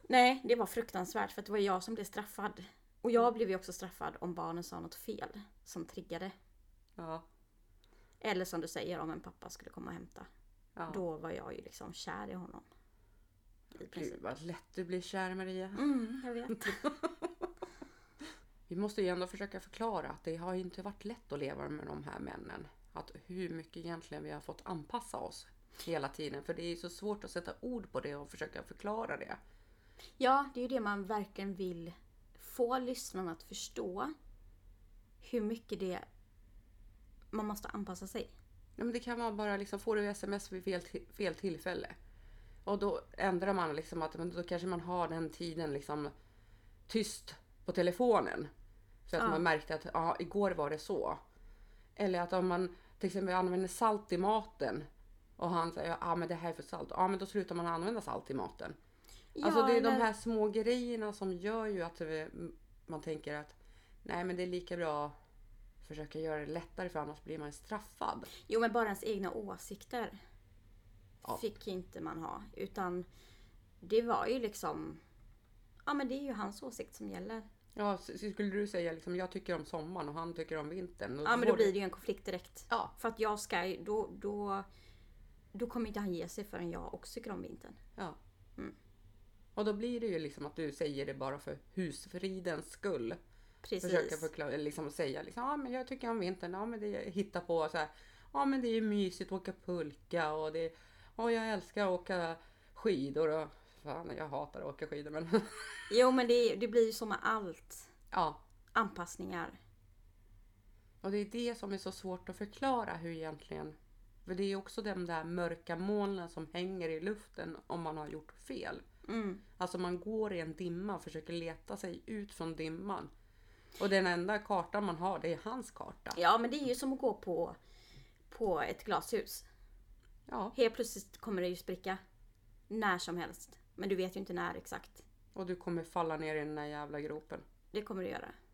nej, det var fruktansvärt för att det var jag som blev straffad. Och jag blev ju också straffad om barnen sa något fel som triggade. Ja, Eller som du säger, om en pappa skulle komma och hämta. ja. Då var jag ju liksom kär i honom. I princip. Gud vad lätt du blir kär Maria. Mm, jag vet. Vi måste ju ändå försöka förklara att det har ju inte varit lätt att leva med de här männen. Att hur mycket egentligen vi har fått anpassa oss hela tiden. För det är ju så svårt att sätta ord på det och försöka förklara det. Ja, det är ju det man verkligen vill få lyssnarna att förstå. Hur mycket det man måste anpassa sig. Ja, men det kan vara bara liksom, får du sms vid fel, ti- fel tillfälle? Och då ändrar man liksom att men då kanske man har den tiden liksom tyst på telefonen. Så att Ja. man märkte att ja, igår var det så. Eller att om man till exempel använder salt i maten och han säger ja men det här är för salt. Ja men då slutar man använda salt i maten. alltså det är de eller- här små grejerna som gör ju att eh, man tänker att nej men det är lika bra att försöka göra det lättare för annars blir man straffad. Jo men bara ens egna åsikter Ja. fick inte man ha. Utan det var ju liksom, ja men det är ju hans åsikt som gäller. Ja, så så skulle du säga liksom, jag tycker om sommaren och han tycker om vintern. och Ja men får då blir det ju en konflikt direkt. Ja, För att jag ska ju- då, då, då kommer inte han ge sig förrän jag också tycker om vintern. ja. Mm. Och då blir det ju liksom att du säger det bara för husfridens skull. Precis. Försöka förklara, eller liksom säga liksom, ja men jag tycker om vintern, ja men det hitta på så här. Ja men det är ju mysigt att åka pulka och det, ja jag älskar att åka skidor och fan jag hatar att åka skidor men Jo men det, det blir ju så med allt. ja. Anpassningar. Och det är det som är så svårt att förklara hur egentligen. För det är också de där mörka molnen som hänger i luften om man har gjort fel. Mm. Alltså man går i en dimma och försöker leta sig ut från dimman. Och den enda kartan man har, det är hans karta. Ja men det är ju som att gå på, på ett glashus. Ja, Helt plötsligt kommer det ju spricka. När som helst. Men du vet ju inte när exakt. och du kommer falla ner i den där jävla gropen. Det kommer du göra.